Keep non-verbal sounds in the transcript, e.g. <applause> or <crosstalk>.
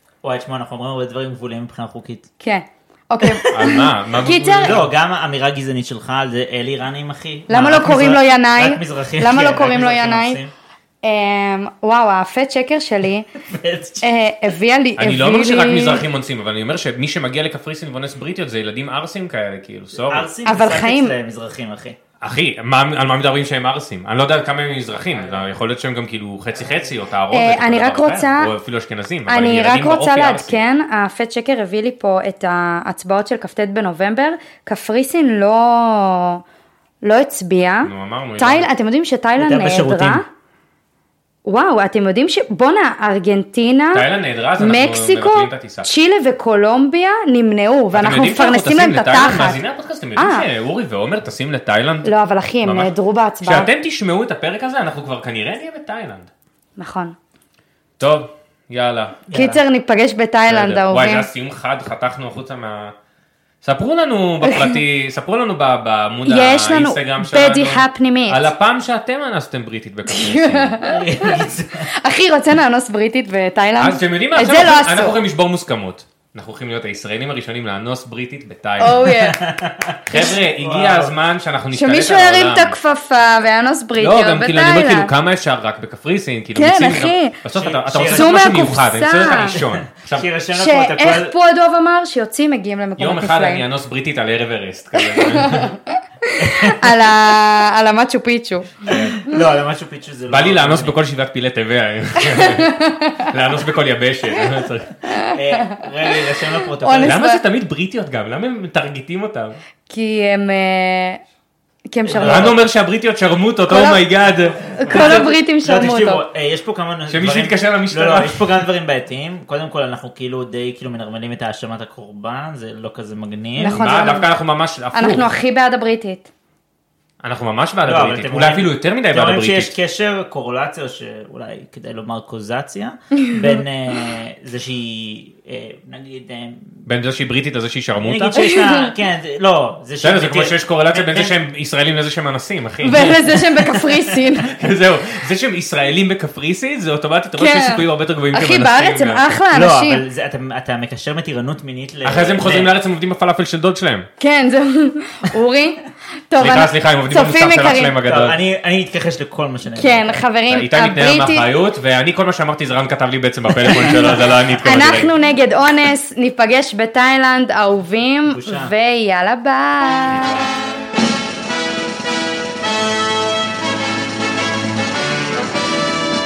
וואי, תשמע, אנחנו אומרים הרבה דברים גבוליים מבחינה חוקית. כן. <laughs> אוקיי, כאילו. על מה? מה- קיצר, לא, גם אמירה גזענית שלך על זה אלי רנים אחי. למה מה, לא רק קוראים לו מזרח- ינאי? רק מזרחים. למה כן, לא רק קוראים לו מזרחים ינאי? עושים. אמ, וואו, הפט שקר שלי אה, הביאה לי, אני לא הביא אומר שרק לי- מזרחים אונסים, אבל אני אומר שמי שמגיע לקפריסין ואונס בריטיות זה ילדים ערסים כאלה, כאילו, סורי. ערסים אה, אבל זה חיים- סטטוס למזרחים, אחי. אחי, מה- על מה מדברים שהם ערסים? אני לא יודע כמה הם מזרחים, אה. אבל יכול להיות שהם גם כאילו חצי חצי או טהרות. אה, או כל אני דבר רק אחר, רוצה- או אפילו אשכנזים, אבל הם אני רק ילדים רוצה באופי לא ערסים. לעדכן, הפט שקר הביא לי פה את ההצבעות של כ"ט בנובמבר, קפריסין לא... לא הצביעה. נו, אמרנו, לא תאיל... אילן. אתם יודעים שתאילנד הייתה בשירותים. נעדרה? וואו, אתם יודעים ש... בואנה, ארגנטינה, תאילנד נהדרה, אז אנחנו מקסיקו, מבטלים את הטיסה. צ'ילה וקולומביה נמנעו, ואנחנו מפרנסים להם את התחת. מאזיני הפודקאסט, אתם יודעים אה. שאורי ועומר טסים לתאילנד? לא, אבל אחי, הם ממש. נעדרו בהצבעה. כשאתם תשמעו את הפרק הזה, אנחנו כבר כנראה נהיה בתאילנד. נכון. טוב, יאללה. קיצר, ניפגש בתאילנד, בסדר. וואי, זה אהובים. היה סיום חד, חתכנו החוצה מה... ספרו לנו <laughs> בפרטי, ספרו לנו ב- בעמוד יש לנו האינסטגרם שלנו. בדי הפנימית. על הפעם שאתם אנסתם בריטית <laughs> בקפריסין. כן. אחי, רוצה לאנוס בריטית בתאילנד? אז אתם יודעים מה, את זה עכשיו לא אנחנו- אנחנו עשו. הולכים לשבור מוסכמות. אנחנו הולכים להיות הישראלים הראשונים לאנוס בריטית בתאילנד. Oh yeah. חבר'ה, וואו. הגיע הזמן שאנחנו נשתלט על העולם. אוקיי. שמישהו ירים את הכפפה ויאנוס בריטיות לא, גם כאילו, אני אומר כאילו, בתאילנד. כמה אפשר רק בקפריסין, כאילו, כן, מיצים, אחי. גם- בסוף ש- אתה אתה ש- רוצה צאו לעשות משהו מהקופסה. מיוחד, אני רוצה להיות <laughs> הראשון. עכשיו, שירשם ש- לפרוטוקול. איך פועדוב אמר? שיוצאים מגיעים למקומות יום אחד <laughs> אני נפלאים. אנוס בריטית על ערב ארסט, כזה. כן? <laughs> על ה- על המצ'ו פיצ'ו. לא, על משהו פיצ'ו זה לא... בא לי לאנוס בכל שבעת פילי טבע, <laughs> לאנוס בכל יבשת. <laughs> אה, רגע, יירשם לפרוטוקול. אונס. למה זה תמיד בריטיות גם? למה הם מטרגטים אותם? כי הם... אה, כי הם רן שרמו. אומר שהבריטיות "Oh שרמוטות, לא. כל ה- נכון, אומייגאד. כל הבריטים לא, שרמו תקשיבו, אותו. אה, יש פה כמה דברים... שמישהו יתקשר למשטרה. לא, לא, יש פה גם דברים בעייתיים. קודם כל, אנחנו כאילו די כאילו מנרמלים את האשמת הקורבן, זה לא כזה מגניב. נכון. מה, זה דווקא אנחנו ממש אנחנו הפוך. הכי בעד <laughs> הבריטית. אנחנו ממש בעד לא, אבל הבריטית, אתם אולי אומרים- אפילו יותר מדי אתם בעד אומרים הבריטית. שיש קשר, קורלציה, או שאולי כדאי לומר קוזציה, <laughs> בין אה, זה שהיא, אה, נגיד, אה, בין זה שהיא בריטית לזה שהיא שרמוטה. נגיד שיש <laughs> לה, כן, זה- לא, זה בסדר, זה שהיא- אה, כמו שיש קורלציה בין זה אין- שהם ישראלים לזה שהם אנסים, אחי. ולזה שהם <laughs> בקפריסין. זהו, זה שהם ישראלים בקפריסין זה אוטומטית, אבל כן. שיש סיכויים הרבה יותר גבוהים שהם אחי, אנסים. בארץ הם גם. אחלה לא, אבל אה, אנשים. זה- אתה- אתה מקשר מתירנות מינית ל... אחרי זה הם חוזרים ל- לארץ, הם עובדים בפלאפל של דוד שלהם. כן, זהו. אורי? טוב, סליחה, אני- סליחה, הם עובדים צופים במוסף של אח יקרים. שלהם טוב, הגדול. אני אני אתכחש לכל מה שנאמר. כן, חברים, איתי מתנער מאחריות, ואני כל מה שאמרתי זה רן כתב לי <laughs> בעצם בפלאפון שלו, זה לא אני התכוונתי. אנחנו נגד אונס, ניפגש בתאילנד, אהובים, בושה. ויאללה ביי.